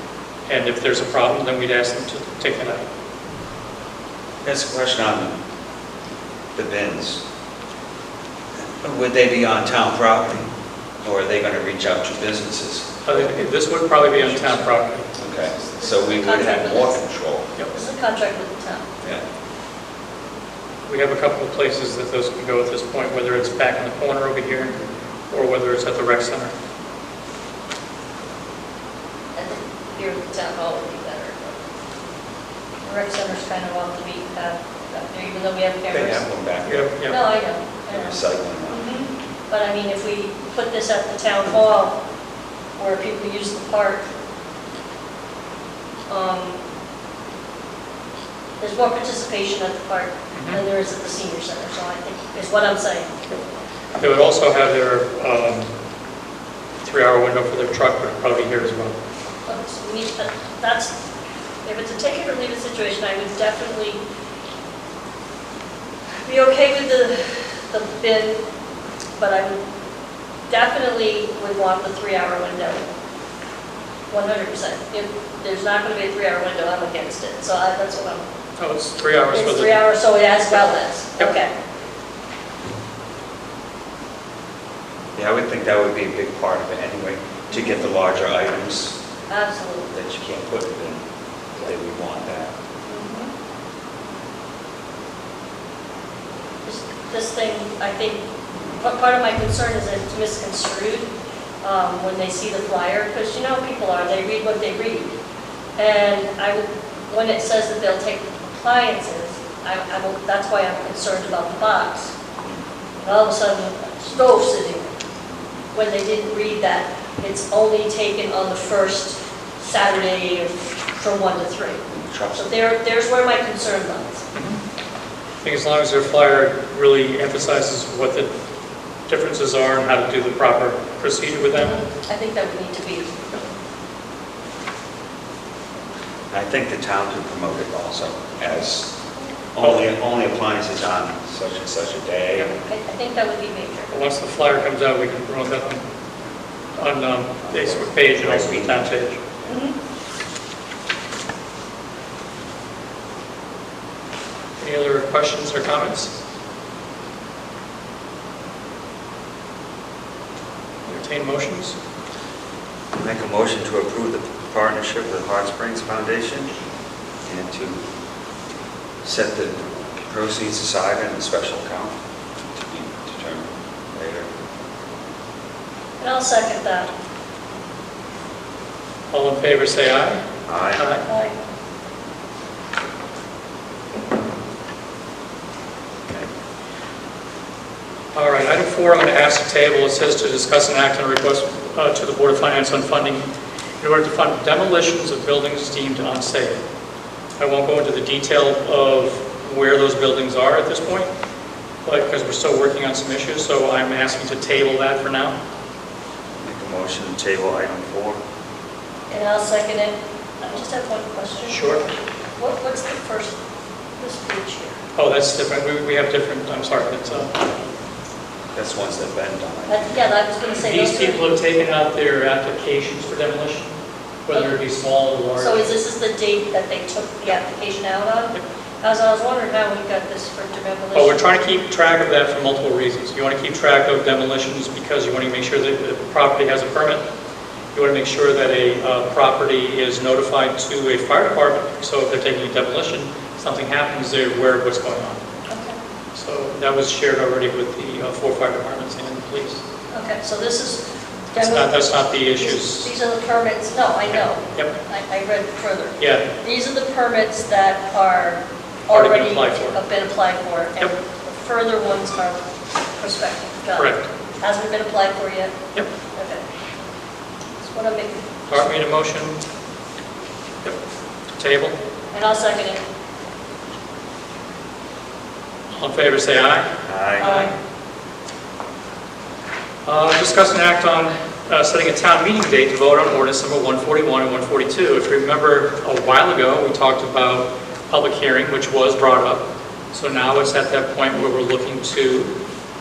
And if there's a problem, then we'd ask them to take it out. That's a question on the bins. Would they be on town property, or are they going to reach out to businesses? I think This would probably be on town property. Okay, so we would have more control. Yep. This is a contract with the town. Yeah. We have a couple of places that those can go at this point, whether it's back in the corner over here or whether it's at the rec center. And here at the town hall would be better. The Rec center's kind of off the beaten path, up there, even though we have They cameras. have one back Yeah, yeah. there, No, I know, I the know. recycling one. Mhm. But I mean, if we put this at the town hall, where people use the park, um, there's more participation at the park than there is at the senior center, so I think, is what I'm saying. They would also have their um, three-hour window for their truck, would probably be here as well. But we need- but That's, if it's a take it or leave it situation, I would definitely be okay with the, the bid, but I would definitely would want the three-hour window. 100%. If there's not going to be a three-hour window, I'm against it, so I- that's what I'm, Oh, it's three hours for it's three the, hours, so as well as, Yep. okay. Yeah, I would think that would be a big part of it anyway, to get the larger items Absolutely. that you can't put in, they would want that. This- Mm-hmm. This thing, I think, pa- part of my concern is that it's misconstrued um, when they see the flyer, because you know how people are, they read what they read. And I, would- when it says that they'll take the appliances, I, I will- that's why I'm concerned about the box. And all of a sudden, stove sitting, when they didn't read that, it's only taken on the first Saturday of- from one to three. Trust So them. there, there's where my concern lies. I think as long as their flyer really emphasizes what the differences are and how to do the proper procedure with them. I think that would need to be, I think the town could promote it also as only, only appliances on such and such a day. I I think that would be major. But Once the flyer comes out, we can promote that on, on um, Facebook page and also the town page. Mm-hmm. Any other questions or comments? Entertain motions? Make a motion to approve the partnership with Hot Springs Foundation and to set the proceeds aside in a special account to be determined later. And I'll second that. All in favor, say aye. Aye. Aye. All right, item four, I'm going to ask to table, it says to discuss and act on a request uh, to the Board of Finance on funding in order to fund demolitions of buildings deemed unsafe. I won't go into the detail of where those buildings are at this point, but, because we're still working on some issues, so I'm asking to table that for now. Make a motion to table item four. And I'll second it. I just have one question. Sure. What, what's the first, this page here? Oh, that's different, we, we have different, I'm sorry, that's, uh, That's ones that Ben done. That- Yeah, I was going to say. these those are- people have taken out their applications for demolition, whether it be small or large. So is this is the date that they took the application out on? As I was wondering, now we've got this for demolition. Well, Oh, we're trying to keep track of that for multiple reasons. You want to keep track of demolitions because you want to make sure that the property has a permit. You want to make sure that a uh, property is notified to a fire department, so if they're taking a demolition, something happens, they're aware of what's going on. Okay. So that was shared already with the uh, four fire departments and the police. Okay, so this is. That's not, that's not the These issues. these are the permits, no, I know. Yep, I, I read further. yeah, These are the permits that are Already already. been applied for. have been applied for, and Yep. the further ones are prospective. Got it. correct. Hasn't been applied for yet? Yep. Okay. That's what I'm making, Art made a motion. Yep, table. and I'll second it. All in favor, say aye. Aye. Um, Uh, Discuss and act on uh, setting a town meeting date to vote on ordinance number 141 and 142. If you remember, a while ago, we talked about public hearing, which was brought up. So now it's at that point where we're looking to